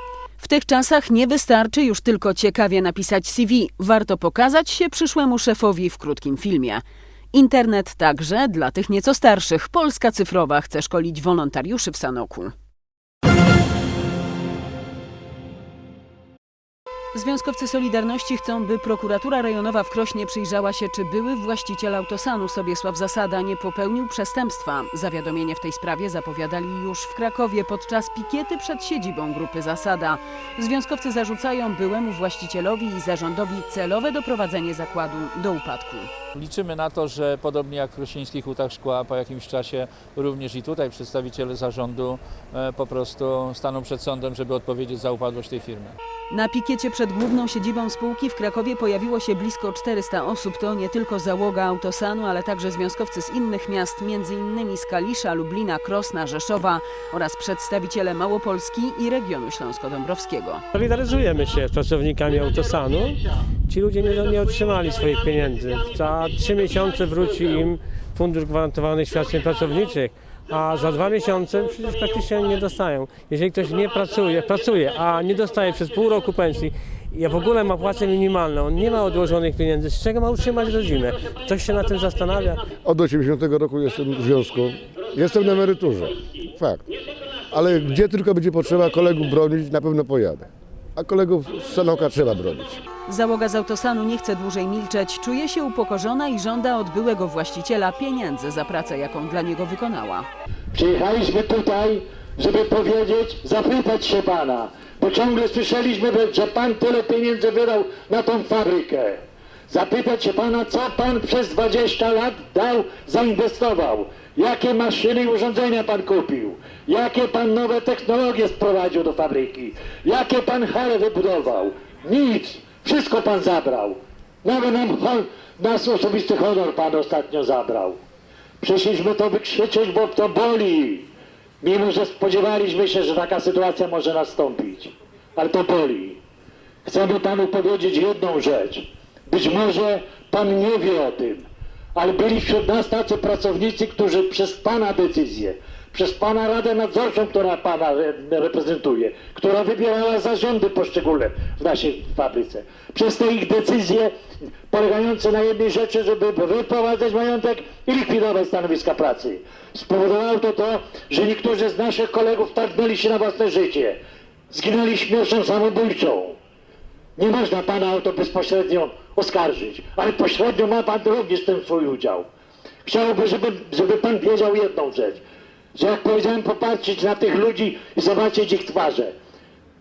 W tych czasach nie wystarczy już tylko ciekawie napisać CV. Warto pokazać się przyszłemu szefowi w krótkim filmie. Internet także dla tych nieco starszych. Polska Cyfrowa chce szkolić wolontariuszy w Sanoku. Związkowcy Solidarności chcą, by prokuratura rejonowa w Krośnie przyjrzała się, czy były właściciel autosanu Sobiesław Zasada nie popełnił przestępstwa. Zawiadomienie w tej sprawie zapowiadali już w Krakowie podczas pikiety przed siedzibą grupy Zasada. Związkowcy zarzucają byłemu właścicielowi i zarządowi celowe doprowadzenie zakładu do upadku. Liczymy na to, że podobnie jak w Krosińskich Hutach Szkła, po jakimś czasie również i tutaj przedstawiciele zarządu e, po prostu staną przed sądem, żeby odpowiedzieć za upadłość tej firmy. Na pikiecie przed główną siedzibą spółki w Krakowie pojawiło się blisko 400 osób. To nie tylko załoga autosanu, ale także związkowcy z innych miast, m.in. z Kalisza, Lublina, Krosna, Rzeszowa oraz przedstawiciele Małopolski i regionu śląsko-dąbrowskiego. Solidaryzujemy się z pracownikami autosanu. Ci ludzie nie, nie otrzymali swoich pieniędzy. Za trzy miesiące wróci im fundusz gwarantowanych świadczeń pracowniczych, a za dwa miesiące przecież praktycznie nie dostają. Jeżeli ktoś nie pracuje, pracuje, a nie dostaje przez pół roku pensji, i w ogóle ma płacę minimalną, nie ma odłożonych pieniędzy, z czego ma utrzymać rodzinę? Ktoś się na tym zastanawia? Od 80 roku jestem w związku. Jestem na emeryturze. Fakt. Ale gdzie tylko będzie potrzeba kolegów bronić, na pewno pojadę. A kolegów z Sanoka trzeba bronić. Załoga z autosanu nie chce dłużej milczeć, czuje się upokorzona i żąda od byłego właściciela pieniędzy za pracę, jaką dla niego wykonała. Przyjechaliśmy tutaj, żeby powiedzieć, zapytać się pana, bo ciągle słyszeliśmy, że pan tyle pieniędzy wydał na tą fabrykę. Zapytać się pana, co pan przez 20 lat dał, zainwestował. Jakie maszyny i urządzenia pan kupił? Jakie pan nowe technologie sprowadził do fabryki? Jakie pan hale wybudował? Nic. Wszystko pan zabrał. Nawet nam nasz osobisty honor pan ostatnio zabrał. Przyszliśmy to wykrzyczeć, bo to boli. Mimo, że spodziewaliśmy się, że taka sytuacja może nastąpić. Ale to boli. Chcemy panu powiedzieć jedną rzecz. Być może pan nie wie o tym, ale byli wśród nas tacy pracownicy, którzy przez pana decyzję, przez pana Radę Nadzorczą, która pana re- reprezentuje, która wybierała zarządy poszczególne w naszej fabryce, przez te ich decyzje polegające na jednej rzeczy, żeby wyprowadzać majątek i likwidować stanowiska pracy. Spowodowało to to, że niektórzy z naszych kolegów targnęli się na własne życie. Zginęli śmiercią samobójczą. Nie można pana o to bezpośrednio oskarżyć, ale pośrednio ma pan również ten swój udział. Chciałbym, żeby, żeby pan wiedział jedną rzecz, że jak powiedziałem, popatrzeć na tych ludzi i zobaczyć ich twarze.